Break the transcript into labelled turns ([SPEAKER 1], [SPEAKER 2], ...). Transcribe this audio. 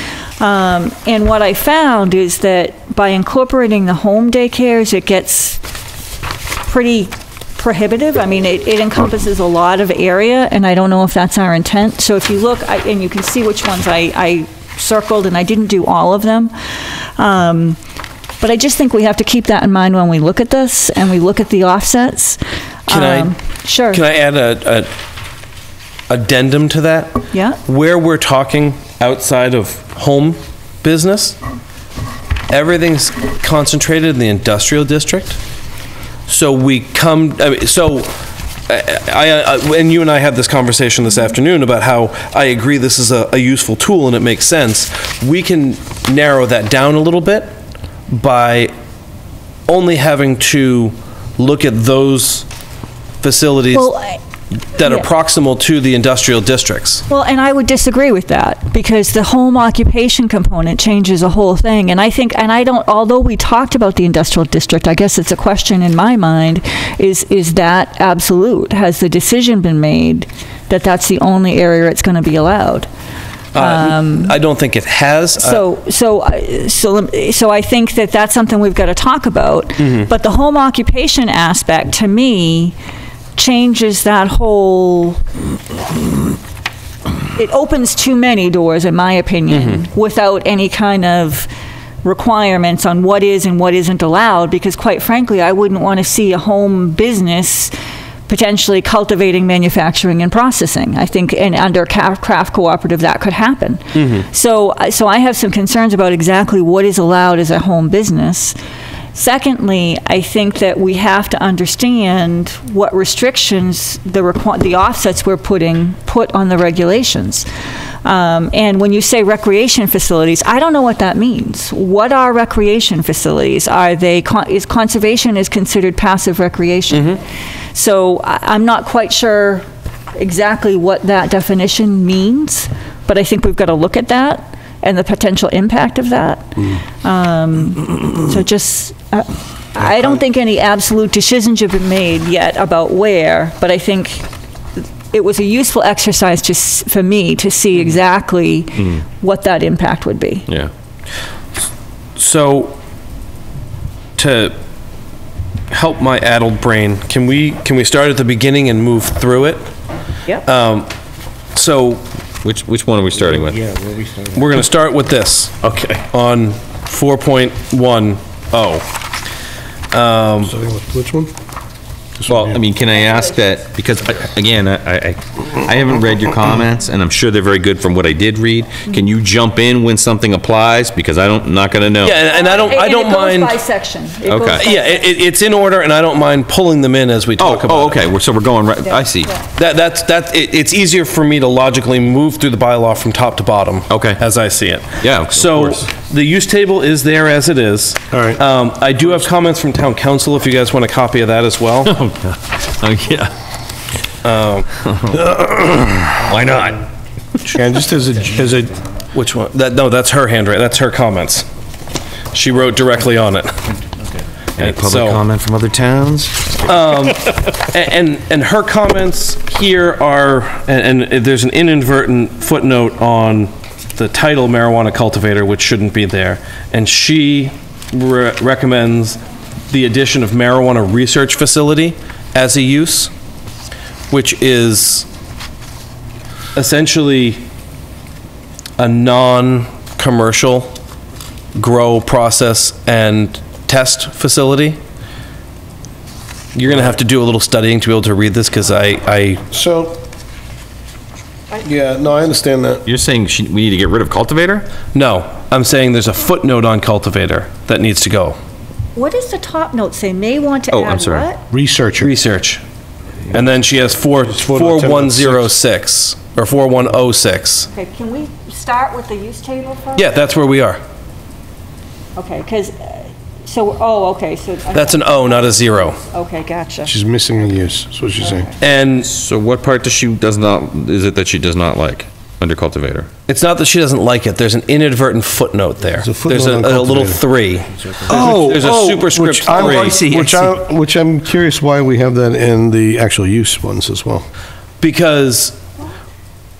[SPEAKER 1] Um, and what I found is that by incorporating the home daycares, it gets pretty prohibitive. I mean, it, it encompasses a lot of area, and I don't know if that's our intent. So if you look, I, and you can see which ones I, I circled, and I didn't do all of them. Um, but I just think we have to keep that in mind when we look at this and we look at the offsets. Um,
[SPEAKER 2] Can I-
[SPEAKER 1] Sure.
[SPEAKER 2] Can I add a, a addendum to that?
[SPEAKER 1] Yeah.
[SPEAKER 2] Where we're talking outside of home business, everything's concentrated in the industrial district. So we come, I mean, so I, I, and you and I had this conversation this afternoon about how I agree this is a, a useful tool and it makes sense. We can narrow that down a little bit by only having to look at those facilities
[SPEAKER 1] Well, I-
[SPEAKER 2] that are
[SPEAKER 1] yeah.
[SPEAKER 2] proximal to the industrial districts.
[SPEAKER 1] Well, and I would disagree with that because the home occupation component changes a whole thing. And I think, and I don't, although we talked about the industrial district, I guess it's a question in my mind is, is that absolute? Has the decision been made that that's the only area it's going to be allowed?
[SPEAKER 2] Uh, I don't think it has. Uh,
[SPEAKER 1] Um, So, so, I- so, lem- so I think that that's something we've got to talk about. But the home occupation aspect, to me, changes that whole. It opens too many doors, in my opinion, without any kind of requirements on what is and what isn't allowed. Because, quite frankly, I wouldn't want to see a home business potentially cultivating, manufacturing, and processing. I think, and under ca- craft cooperative, that could happen. So, I- so I have some concerns about exactly what is allowed as a home business. Secondly, I think that we have to understand what restrictions the requ- the offsets we're putting put on the regulations. Um, and when you say recreation facilities, I don't know what that means. What are recreation facilities? Are they con- is conservation is considered passive recreation? So I, I'm not quite sure exactly what that definition means, but I think we've got to look at that and the potential impact of that. Um,
[SPEAKER 3] Hmm.
[SPEAKER 1] So just, uh, I don't think any absolute decisions have been made yet about where, but I think it was a useful exercise to, s- for me to see
[SPEAKER 3] Hmm.
[SPEAKER 1] exactly what that impact would be.
[SPEAKER 2] yeah. So to help my addled brain, can we can we start at the beginning and move through it?
[SPEAKER 1] Yep.
[SPEAKER 3] Uh,
[SPEAKER 2] So
[SPEAKER 3] Which, which one are we starting with?
[SPEAKER 2] we're going to start with this. Okay. On 4.10.
[SPEAKER 4] Which one?
[SPEAKER 3] Well, I mean, can I ask that, because, I- again, I, I I haven't read your comments, and I'm sure they're very good from what I did read. Can you jump in when something applies, because I don't, not gonna know?
[SPEAKER 2] Yeah, and, and I don't I don't mind
[SPEAKER 1] it goes by section. It goes
[SPEAKER 3] Okay.
[SPEAKER 1] by-
[SPEAKER 2] Yeah, it, it- it's in order and I don't mind pulling them in as we
[SPEAKER 3] Oh,
[SPEAKER 2] talk about
[SPEAKER 3] oh,
[SPEAKER 2] it.
[SPEAKER 3] okay, we're- so we're going right, I see.
[SPEAKER 2] That, that's, that, it, it's easier for me to logically move through the bylaw from top to bottom.
[SPEAKER 3] Okay.
[SPEAKER 2] As I see it.
[SPEAKER 3] Yeah, of
[SPEAKER 2] So,
[SPEAKER 3] course.
[SPEAKER 2] the use table is there as it is.
[SPEAKER 4] All right.
[SPEAKER 2] Um, I do have comments from town council if you guys want a copy of that as well.
[SPEAKER 3] Oh, yeah. Why not?
[SPEAKER 4] And just as a, as a,
[SPEAKER 2] Which one? That, no, that's her handwriting, that's her comments. She wrote directly on it.
[SPEAKER 3] Any
[SPEAKER 2] And so-
[SPEAKER 3] public comment from other towns?
[SPEAKER 2] A- And, and her comments here are, and, and there's an inadvertent footnote on the title marijuana cultivator, which shouldn't be there. And she re- recommends the addition of marijuana research facility as a use, which is essentially a non-commercial grow, process, and test facility. You're gonna have to do a little studying to be able to read this, because I, I,
[SPEAKER 4] so, yeah, no, I understand that.
[SPEAKER 3] You're saying she- we need to get rid of cultivator?
[SPEAKER 2] no, I'm saying there's a footnote on cultivator that needs to go.
[SPEAKER 1] What does the top note say? May want to
[SPEAKER 3] Oh,
[SPEAKER 1] add
[SPEAKER 3] I'm sorry.
[SPEAKER 1] what?
[SPEAKER 4] Researcher.
[SPEAKER 2] Research. And then she has four,
[SPEAKER 4] footnote
[SPEAKER 2] 4106, or 4106.
[SPEAKER 1] Okay, can we start with the use table first?
[SPEAKER 2] Yeah, that's where we are.
[SPEAKER 1] Okay, because, so, oh, okay, so,
[SPEAKER 2] That's an O, not a zero.
[SPEAKER 1] okay, gotcha.
[SPEAKER 4] She's missing a use, that's what she's saying.
[SPEAKER 2] And
[SPEAKER 3] So what part does she, does not, is it that she does not like, under cultivator?
[SPEAKER 2] it's not that she doesn't like it, there's an inadvertent footnote there.
[SPEAKER 4] There's a
[SPEAKER 2] There's
[SPEAKER 4] footnote
[SPEAKER 2] a,
[SPEAKER 4] on
[SPEAKER 2] a little
[SPEAKER 4] cultivator.
[SPEAKER 2] three.
[SPEAKER 3] Oh,
[SPEAKER 2] There's a
[SPEAKER 3] oh,
[SPEAKER 2] superscript
[SPEAKER 4] Which I'm-
[SPEAKER 2] three.
[SPEAKER 4] Which I, which I'm curious why we have that in the actual use ones as well.
[SPEAKER 2] Because